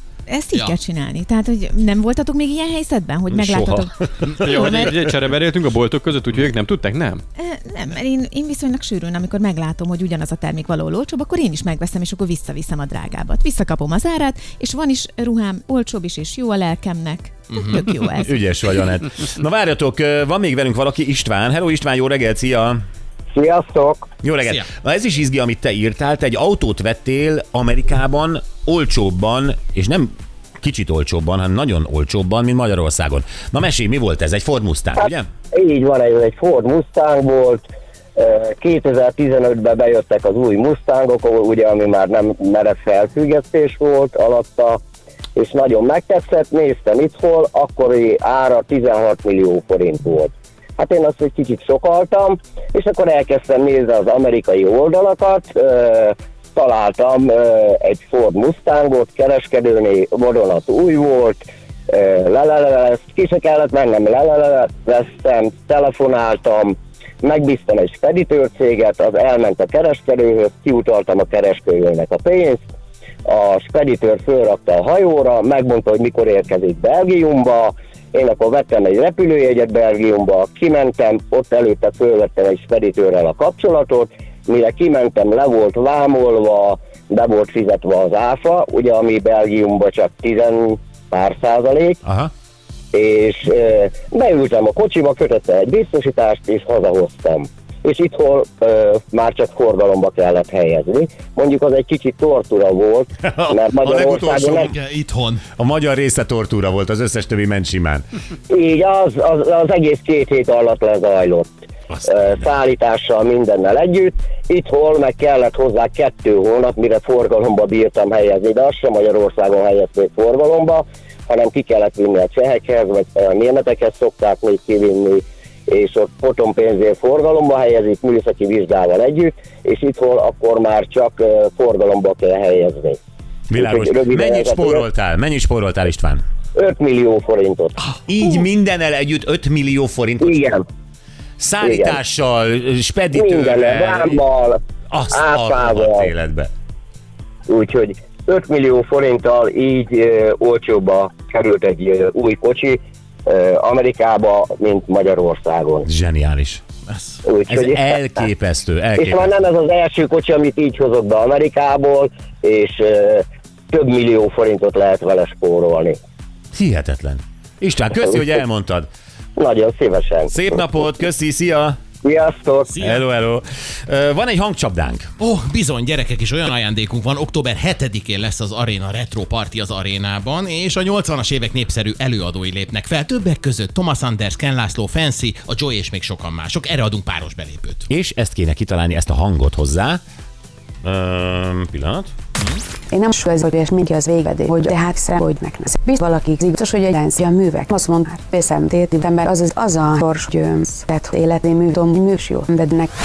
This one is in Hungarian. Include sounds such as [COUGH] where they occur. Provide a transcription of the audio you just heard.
Ezt így Ja. kell csinálni. Tehát, hogy nem voltatok még ilyen helyzetben, hogy megláttatok? [LAUGHS] Jó, hogy mert- egy csereberéltünk a boltok között, úgyhogy ők nem tudták, nem? Nem, mert én, én viszonylag sűrűn, amikor meglátom, hogy ugyanaz a termék való olcsóbb, akkor én is megveszem, és akkor visszaviszem a drágábbat. Visszakapom az árát, és van is ruhám, olcsóbb is, és jó a lelkemnek. Uh-huh. Tök jó ez. [LAUGHS] Ügyes vagy, Anett. Na várjatok, van még velünk valaki, István. Hello István, jó reggelt, szia! Sziasztok! Jó reggelt! Szia. Na ez is izgi, amit te írtál. Te egy autót vettél Amerikában olcsóbban, és nem kicsit olcsóbban, hanem nagyon olcsóbban, mint Magyarországon. Na mesélj, mi volt ez? Egy Ford Mustang, ugye? Így van, ez egy Ford Mustang volt. Ö, 2015-ben bejöttek az új Mustangok, ugye, ami már nem merev felfüggesztés volt alatta, és nagyon megtetszett, néztem itthon, akkori ára 16 millió forint volt. Hát én azt egy kicsit sokaltam, és akkor elkezdtem nézni az amerikai oldalakat, találtam egy Ford Mustangot, kereskedőnél vadonat új volt, ö, lelelelez, ki se kellett mennem, leleleztem, telefonáltam, megbíztam egy speditőrcéget, az elment a kereskedőhöz, kiutaltam a kereskedőnek a pénzt, a speditőr fölrakta a hajóra, megmondta, hogy mikor érkezik Belgiumba, én akkor vettem egy repülőjegyet Belgiumba, kimentem, ott előtte fölvettem egy speditőrrel a kapcsolatot, mire kimentem, le volt vámolva, be volt fizetve az áfa, ugye ami Belgiumban csak 10 pár százalék, Aha. és e, beültem a kocsiba, kötöttem egy biztosítást, és hazahoztam. És itthon e, már csak forgalomba kellett helyezni. Mondjuk az egy kicsit tortura volt, [LAUGHS] mert A Magyarországon legutolsó- nem, Igen, Itthon. A magyar része tortúra volt, az összes többi ment simán. [LAUGHS] így az, az, az egész két hét alatt lezajlott. Azt Ö, Szállítással mindennel együtt. Itthon meg kellett hozzá kettő hónap, mire forgalomba bírtam helyezni, de azt sem Magyarországon helyezték forgalomba, hanem ki kellett vinni a csehekhez, vagy a németekhez szokták még kivinni, és ott potompénzért forgalomba helyezik műszaki vizsgával együtt, és itthon akkor már csak forgalomba kell helyezni. Világos. Mennyit spóroltál? Mennyit spóroltál István? 5 millió forintot. Így mindennel együtt 5 millió forintot. Igen, Szállítással, minden, speditőrrel. vámmal, Azt áfával. életbe. Úgyhogy 5 millió forinttal így ö, olcsóbba került egy ö, új kocsi Amerikába, mint Magyarországon. Zseniális. Ez. Úgyhogy, Ez elképesztő, és már elképesztő. nem ez az első kocsi, amit így hozok be Amerikából, és több millió forintot lehet vele spórolni. Hihetetlen. István, köszi, hogy elmondtad. Nagyon szívesen. Szép napot, köszi, szia! Sziasztok! Szia. Hello, hello. Van egy hangcsapdánk. Ó, oh, bizony, gyerekek, is olyan ajándékunk van. Október 7-én lesz az Arena Retro Party az arénában, és a 80-as évek népszerű előadói lépnek fel. Többek között Thomas Anders, Ken László, Fancy, a Joy és még sokan mások. Erre adunk páros belépőt. És ezt kéne kitalálni, ezt a hangot hozzá. Öm, pillanat. Én nem sőz, hogy és mindenki az végedé, hogy tehát szem, hogy megnéz. Biztos valaki biztos, hogy egy a művek. Azt mondta, hát veszem téti ember, az az, az a sors győmsz. Tehát életé mű, tudom, műs jó, embernek.